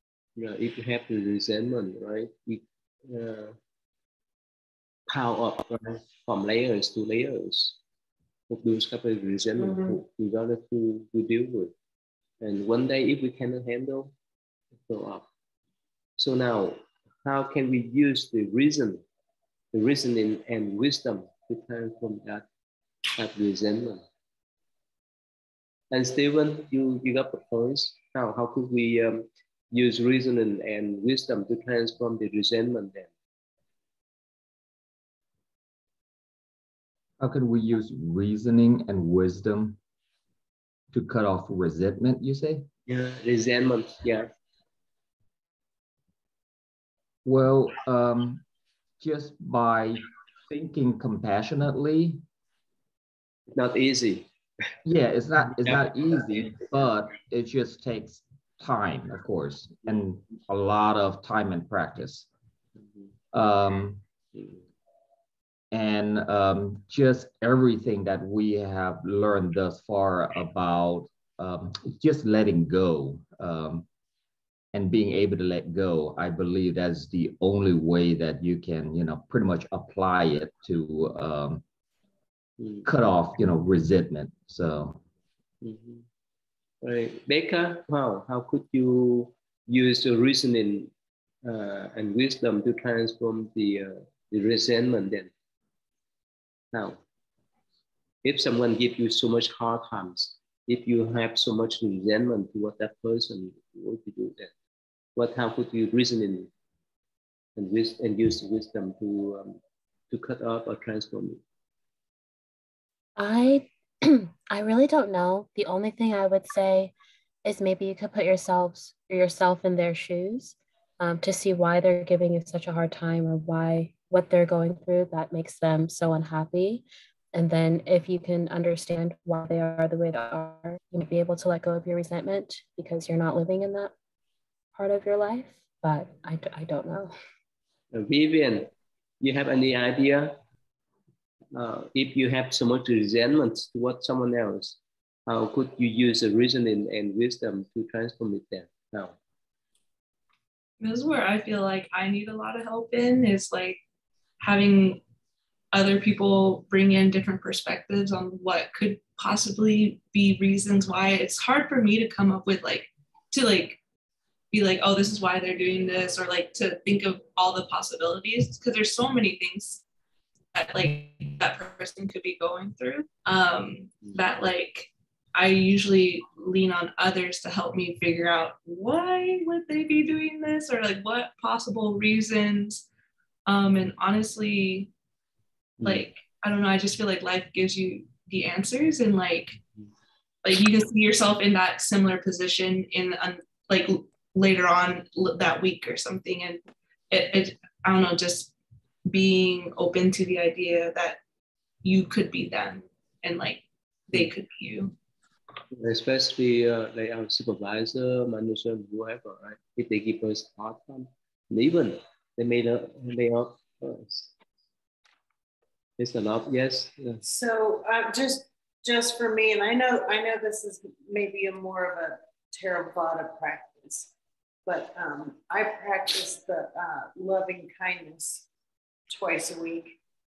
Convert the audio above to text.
Yeah, if you have the resentment, right, it uh, pile up right, from layers to layers of those couple of resentment Mhm. we got to, to deal with. And one day, if we cannot handle, go up. So now, how can we use the reason, the reasoning and wisdom to transform that, that resentment? And Stephen, you, you got the points. How, how could we um, use reasoning and wisdom to transform the resentment then? How can we use reasoning and wisdom to cut off resentment, you say? Yeah, resentment. Yeah. Well, um, just by thinking compassionately, Not easy. yeah, it's not it's not easy, but it just takes time, of course, and a lot of time and practice. Um, and um, just everything that we have learned thus far about um, just letting go um, and being able to let go i believe that's the only way that you can you know pretty much apply it to um, Mm. cut off you know resentment so Mhm. Right. Becca, how, how could you use the reasoning uh, and wisdom to transform the, uh, the resentment then? How? If someone gives you so much hard times, if you have so much resentment toward that person, what to do then? What, how could you reason in and, and use wisdom to, um, to cut off or transform it? I I really don't know. The only thing I would say is maybe you could put yourselves yourself in their shoes um, to see why they're giving you such a hard time or why what they're going through that makes them so unhappy. And then if you can understand why they are the way they are, you might be able to let go of your resentment because you're not living in that part of your life. But I, I don't know. Vivian, you have any idea? Uh, if you have so much resentment towards someone else, how could you use the reasoning and wisdom to transform it then? How? this is where I feel like I need a lot of help in is like having other people bring in different perspectives on what could possibly be reasons why it's hard for me to come up with like to like be like oh this is why they're doing this or like to think of all the possibilities because there's so many things that like that person could be going through um that like I usually lean on others to help me figure out why would they be doing this or like what possible reasons. Um, and honestly, like I don't know, I just feel like life gives you the answers and like like you can see yourself in that similar position in um, like later on l- that week or something and it, it I don't know just being open to the idea that you could be them and like they could be you. Especially uh, like our supervisor, manager, whoever, right? If they give us hard time, and even they made a lay off us. It's a lot, yes. yes. So uh, just just for me, and I know I know this is maybe a more of a Theravada practice, but um, I practice the uh, loving kindness twice a week,